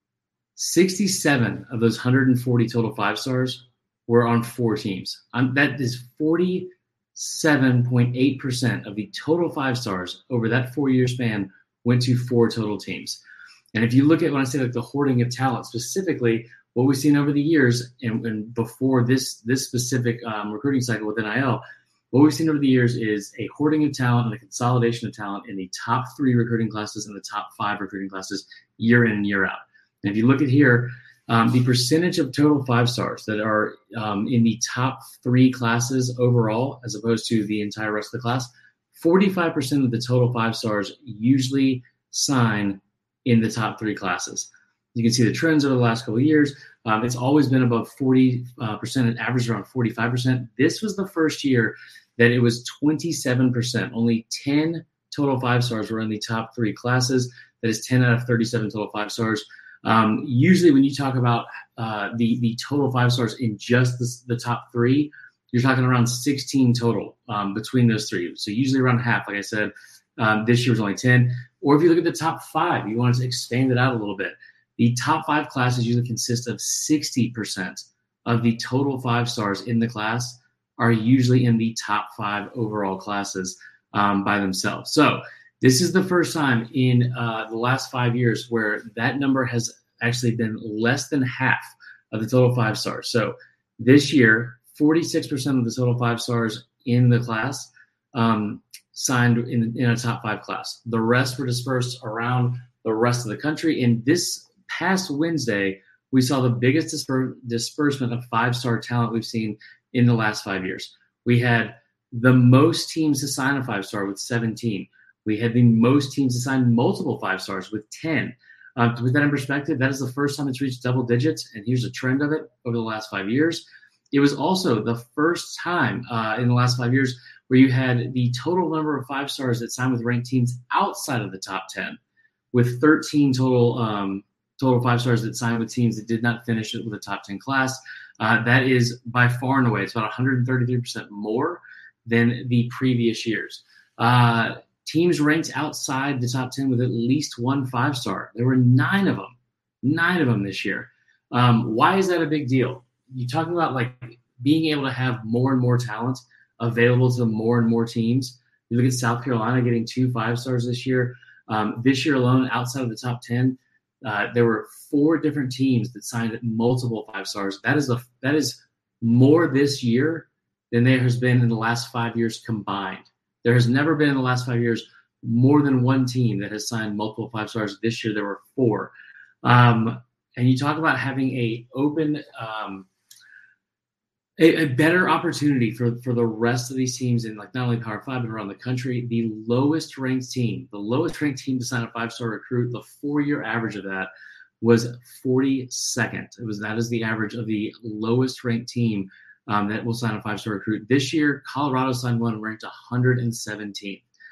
67 of those 140 total five stars were on four teams. Um, that is 47.8% of the total five stars over that four year span went to four total teams. And if you look at when I say like the hoarding of talent specifically, what we've seen over the years and, and before this this specific um, recruiting cycle with NIL, what we've seen over the years is a hoarding of talent and a consolidation of talent in the top three recruiting classes and the top five recruiting classes year in and year out. And if you look at here, um, the percentage of total five stars that are um, in the top three classes overall, as opposed to the entire rest of the class, 45% of the total five stars usually sign in the top three classes. You can see the trends over the last couple of years. Um, it's always been above 40% uh, and average around 45%. This was the first year that it was 27%. Only 10 total five stars were in the top three classes. That is 10 out of 37 total five stars. Um, usually, when you talk about uh, the the total five stars in just the, the, top three, you're talking around 16 total um, between those three. So usually around half. Like I said, um, this year was only 10. Or if you look at the top five, you want to expand it out a little bit. The top five classes usually consist of 60% of the total five stars in the class are usually in the top five overall classes um, by themselves. So this is the first time in uh, the last five years where that number has actually been less than half of the total five stars. So this year, 46% of the total five stars in the class um, signed in, in a top five class. The rest were dispersed around the rest of the country. And this past Wednesday, we saw the biggest disper- disbursement of five star talent we've seen in the last five years. We had the most teams to sign a five star with 17. We had the most teams to sign multiple five stars with 10. Um, to put that in perspective, that is the first time it's reached double digits, and here's a trend of it over the last five years. It was also the first time uh, in the last five years where you had the total number of five stars that signed with ranked teams outside of the top 10, with 13 total um, total five stars that signed with teams that did not finish it with a top 10 class. Uh, that is by far and away, it's about 133% more than the previous years. Uh, teams ranked outside the top 10 with at least one five star. There were nine of them, nine of them this year. Um, why is that a big deal? You're talking about like being able to have more and more talent available to more and more teams. You look at South Carolina getting two five stars this year. Um, this year alone, outside of the top 10, uh, there were four different teams that signed multiple five stars. That is a that is more this year than there has been in the last five years combined. There has never been in the last five years more than one team that has signed multiple five stars. This year there were four. Um, and you talk about having a open um, a, a, better opportunity for for the rest of these teams in like not only Power Five but around the country. The lowest ranked team, the lowest ranked team to sign a five star recruit, the four year average of that was 42nd. It was that is the average of the lowest ranked team um, that will sign a five star recruit this year. Colorado signed one ranked 117th.